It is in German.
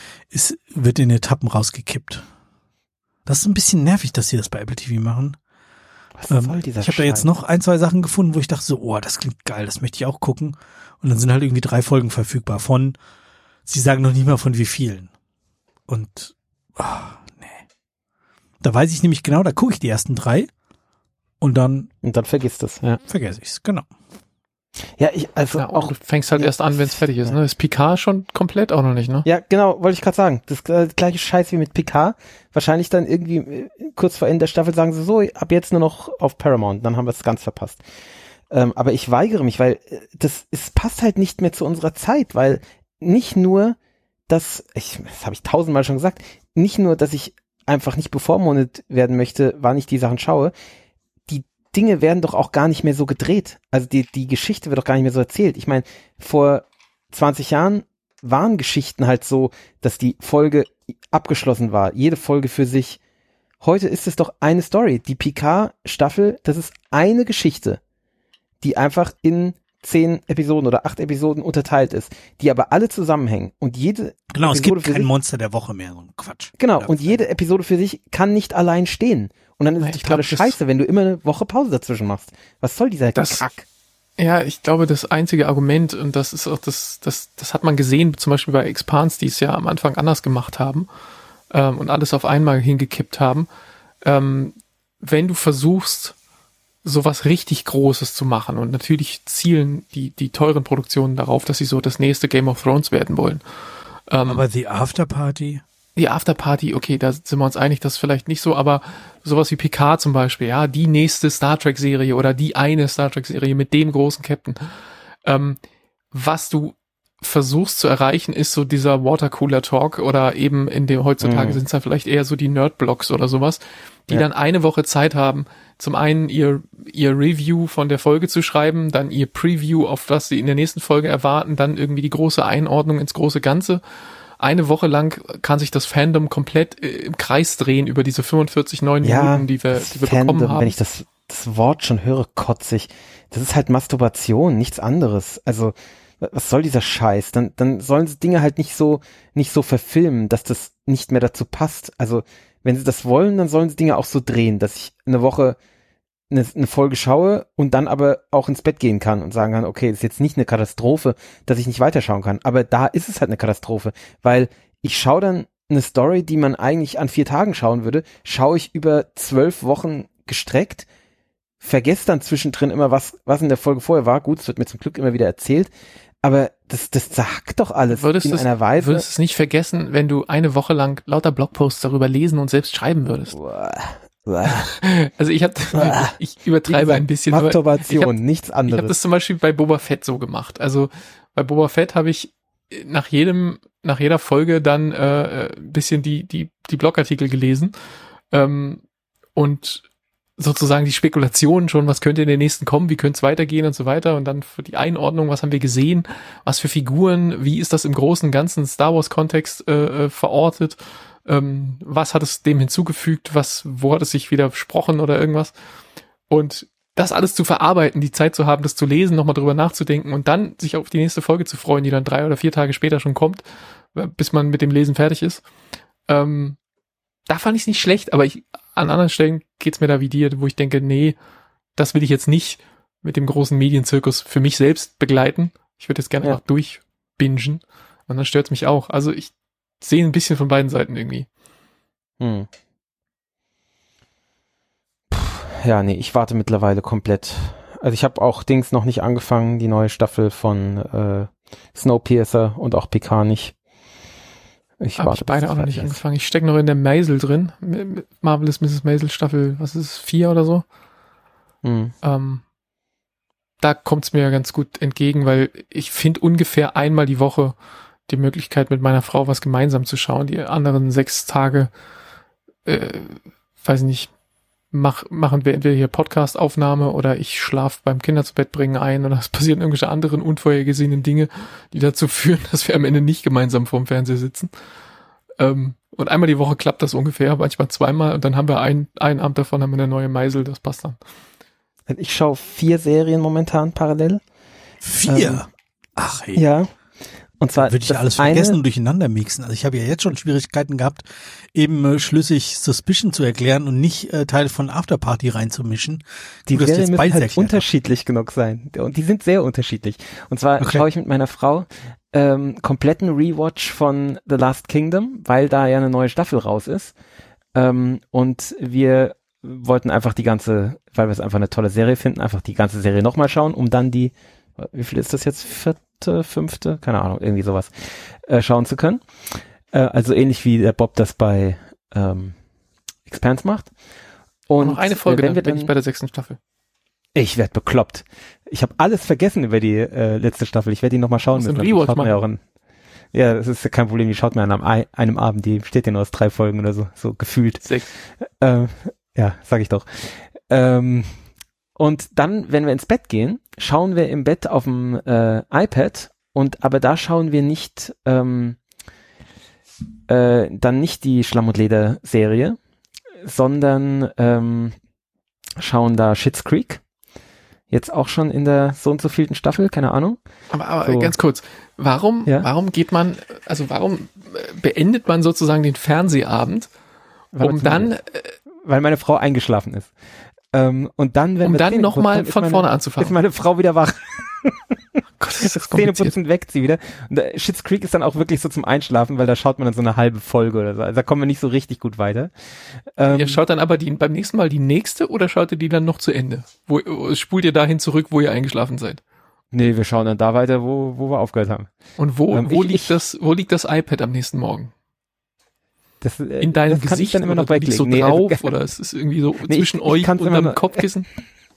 ist, wird in Etappen rausgekippt. Das ist ein bisschen nervig, dass sie das bei Apple TV machen. Was Ähm, soll dieser ich habe da jetzt noch ein, zwei Sachen gefunden, wo ich dachte so, oh, das klingt geil, das möchte ich auch gucken. Und dann sind halt irgendwie drei Folgen verfügbar von, sie sagen noch nicht mal von wie vielen. Und, ah, nee. Da weiß ich nämlich genau, da gucke ich die ersten drei und dann Und dann vergisst es, ja. vergesse ich's genau. Ja, ich, also Ja, auch du fängst halt ja, erst an, wenn es fertig ist. Ne? Ist Picard schon komplett auch noch nicht, ne? Ja, genau, wollte ich gerade sagen. Das äh, gleiche Scheiß wie mit Picard. Wahrscheinlich dann irgendwie äh, kurz vor Ende der Staffel sagen sie so, ab jetzt nur noch auf Paramount. Dann haben wir es ganz verpasst. Ähm, aber ich weigere mich, weil äh, das, es passt halt nicht mehr zu unserer Zeit, weil nicht nur, dass, ich, das habe ich tausendmal schon gesagt, nicht nur, dass ich einfach nicht bevormundet werden möchte, wann ich die Sachen schaue, die Dinge werden doch auch gar nicht mehr so gedreht. Also die, die Geschichte wird doch gar nicht mehr so erzählt. Ich meine, vor 20 Jahren waren Geschichten halt so, dass die Folge abgeschlossen war. Jede Folge für sich. Heute ist es doch eine Story. Die Picard-Staffel, das ist eine Geschichte, die einfach in zehn Episoden oder acht Episoden unterteilt ist, die aber alle zusammenhängen und jede Genau, es Episode gibt für kein sich, Monster der Woche mehr, so ein Quatsch. Genau, und jede Episode für sich kann nicht allein stehen. Und dann ist es total das- scheiße, wenn du immer eine Woche Pause dazwischen machst. Was soll dieser Das- Kack? Ja, ich glaube, das einzige Argument, und das ist auch das, das, das hat man gesehen, zum Beispiel bei Expans, die es ja am Anfang anders gemacht haben ähm, und alles auf einmal hingekippt haben. Ähm, wenn du versuchst, sowas richtig Großes zu machen, und natürlich zielen die, die teuren Produktionen darauf, dass sie so das nächste Game of Thrones werden wollen. Ähm, Aber die Afterparty? die Afterparty, okay, da sind wir uns einig, das ist vielleicht nicht so, aber sowas wie Picard zum Beispiel, ja, die nächste Star Trek Serie oder die eine Star Trek Serie mit dem großen Captain. Ähm, was du versuchst zu erreichen, ist so dieser Watercooler Talk oder eben in dem heutzutage Mhm. sind es dann vielleicht eher so die Nerdblocks oder sowas, die Ja. dann eine Woche Zeit haben, zum einen ihr, ihr Review von der Folge zu schreiben, dann ihr Preview, auf was sie in der nächsten Folge erwarten, dann irgendwie die große Einordnung ins große Ganze eine Woche lang kann sich das Fandom komplett äh, im Kreis drehen über diese 45 neuen Ja, Minuten, die wir, die wir Fandom, bekommen haben. wenn ich das, das Wort schon höre, kotzig. Das ist halt Masturbation, nichts anderes. Also, wa- was soll dieser Scheiß? Dann, dann sollen sie Dinge halt nicht so, nicht so verfilmen, dass das nicht mehr dazu passt. Also, wenn sie das wollen, dann sollen sie Dinge auch so drehen, dass ich eine Woche eine, eine Folge schaue und dann aber auch ins Bett gehen kann und sagen kann, okay, ist jetzt nicht eine Katastrophe, dass ich nicht weiterschauen kann. Aber da ist es halt eine Katastrophe, weil ich schaue dann eine Story, die man eigentlich an vier Tagen schauen würde, schaue ich über zwölf Wochen gestreckt, vergesse dann zwischendrin immer, was, was in der Folge vorher war. Gut, es wird mir zum Glück immer wieder erzählt, aber das, das zerhackt doch alles Würdest in du's- einer Weise. würdest es nicht vergessen, wenn du eine Woche lang lauter Blogposts darüber lesen und selbst schreiben würdest. Uah. Also ich hab, ich übertreibe ein bisschen, Masturbation, ich hab- nichts Ich habe anderes. das zum Beispiel bei Boba Fett so gemacht. Also bei Boba Fett habe ich nach jedem, nach jeder Folge dann äh, äh, ein bisschen die, die, die Blogartikel gelesen ähm, und sozusagen die Spekulationen schon, was könnte in den nächsten kommen, wie könnte es weitergehen und so weiter. Und dann für die Einordnung, was haben wir gesehen, was für Figuren, wie ist das im großen ganzen Star Wars Kontext äh, äh, verortet, ähm, was hat es dem hinzugefügt, was, wo hat es sich widersprochen oder irgendwas? Und das alles zu verarbeiten, die Zeit zu haben, das zu lesen, nochmal drüber nachzudenken und dann sich auf die nächste Folge zu freuen, die dann drei oder vier Tage später schon kommt, äh, bis man mit dem Lesen fertig ist. Ähm, da fand ich es nicht schlecht, aber ich, an anderen Stellen geht's mir da wie dir, wo ich denke, nee, das will ich jetzt nicht mit dem großen Medienzirkus für mich selbst begleiten. Ich würde jetzt gerne Ja. einfach durchbingen und dann stört's mich auch. Also ich sehe ein bisschen von beiden Seiten irgendwie. Hm. Puh, ja, nee, ich warte mittlerweile komplett. Also ich habe auch Dings noch nicht angefangen, die neue Staffel von äh, Snowpiercer und auch PK nicht. Ich Habe ich beide auch es noch nicht ist. angefangen. Ich stecke noch in der Maisel drin. Marvelous Mrs. Maisel Staffel, was ist es, vier oder so? Hm. Ähm, da kommt's mir ganz gut entgegen, weil ich finde ungefähr einmal die Woche die Möglichkeit, mit meiner Frau was gemeinsam zu schauen. Die anderen sechs Tage, äh, weiß ich nicht, mach, machen wir entweder hier Podcast-Aufnahme oder ich schlaf beim Kinder zu Bett bringen ein oder es passieren irgendwelche anderen unvorhergesehenen Dinge, die dazu führen, dass wir am Ende nicht gemeinsam vorm Fernseher sitzen. Ähm, und einmal die Woche klappt das ungefähr, manchmal zweimal und dann haben wir ein, einen Abend davon haben wir eine neue Meisel, das passt dann. Ich schaue vier Serien momentan parallel. Vier? Ähm, Ach, hey. Ja. Und zwar Würde ich alles eine- vergessen und durcheinander mixen. Also ich habe ja jetzt schon Schwierigkeiten gehabt, eben äh, schlüssig Suspicion zu erklären und nicht äh, Teile von Afterparty reinzumischen. Die du Serien müssen halt erklärt unterschiedlich genug sein. Und die sind sehr unterschiedlich. Und zwar Okay. schaue ich mit meiner Frau ähm, kompletten Rewatch von The Last Kingdom, weil da ja eine neue Staffel raus ist. Ähm, und wir wollten einfach die ganze, weil wir es einfach eine tolle Serie finden, einfach die ganze Serie nochmal schauen, um dann die, wie viel ist das jetzt? Vierte, fünfte? Keine Ahnung, irgendwie sowas, äh, schauen zu können. Äh, also ähnlich wie der Bob das bei ähm, Expanse macht. Und noch eine Folge, dann wenn wir bin dann, ich bei der sechsten Staffel. Ich werd bekloppt. Ich habe alles vergessen über die äh, letzte Staffel. Ich werde die nochmal schauen müssen. Rewatch schaut ja, auch an. ja, das ist ja kein Problem. Die schaut man an einem, einem Abend. Die besteht ja nur aus drei Folgen oder so, so gefühlt. Sechs. Äh, ja, sag ich doch. Ähm, und dann, wenn wir ins Bett gehen, schauen wir im Bett auf dem äh, iPad und aber da schauen wir nicht ähm, äh, dann nicht die Schlamm und Leder Serie, sondern ähm, schauen da Schitt's Creek. Jetzt auch schon in der so und so vielten Staffel, keine Ahnung. Aber, aber So. ganz kurz, warum, Ja? warum geht man, also warum äh, beendet man sozusagen den Fernsehabend, Weil um dann, ist. weil meine Frau eingeschlafen ist. Ähm, und dann, wenn um wir dann nochmal ist von meine- vorne ist anzufangen? meine Frau wieder wach. Gott, ist das putzen, weckt sie wieder. Und da, Schitt's Creek ist dann auch wirklich so zum Einschlafen, weil da schaut man dann so eine halbe Folge oder so. Also da kommen wir nicht so richtig gut weiter. Ähm, Ihr schaut dann aber die, beim nächsten Mal die nächste oder schaut ihr die dann noch zu Ende? Wo, wo- spult ihr dahin zurück, wo ihr eingeschlafen seid? nee, wir schauen dann da weiter, wo, wo wir aufgehört haben. Und wo, Ähm, wo ich- liegt ich- das, wo liegt das iPad am nächsten Morgen? Das, äh, In deinem das kann Gesicht ich dann immer noch liegt so weglegen. Nee, also, drauf oder es ist irgendwie so Nee, zwischen ich- euch und noch- Kopfkissen?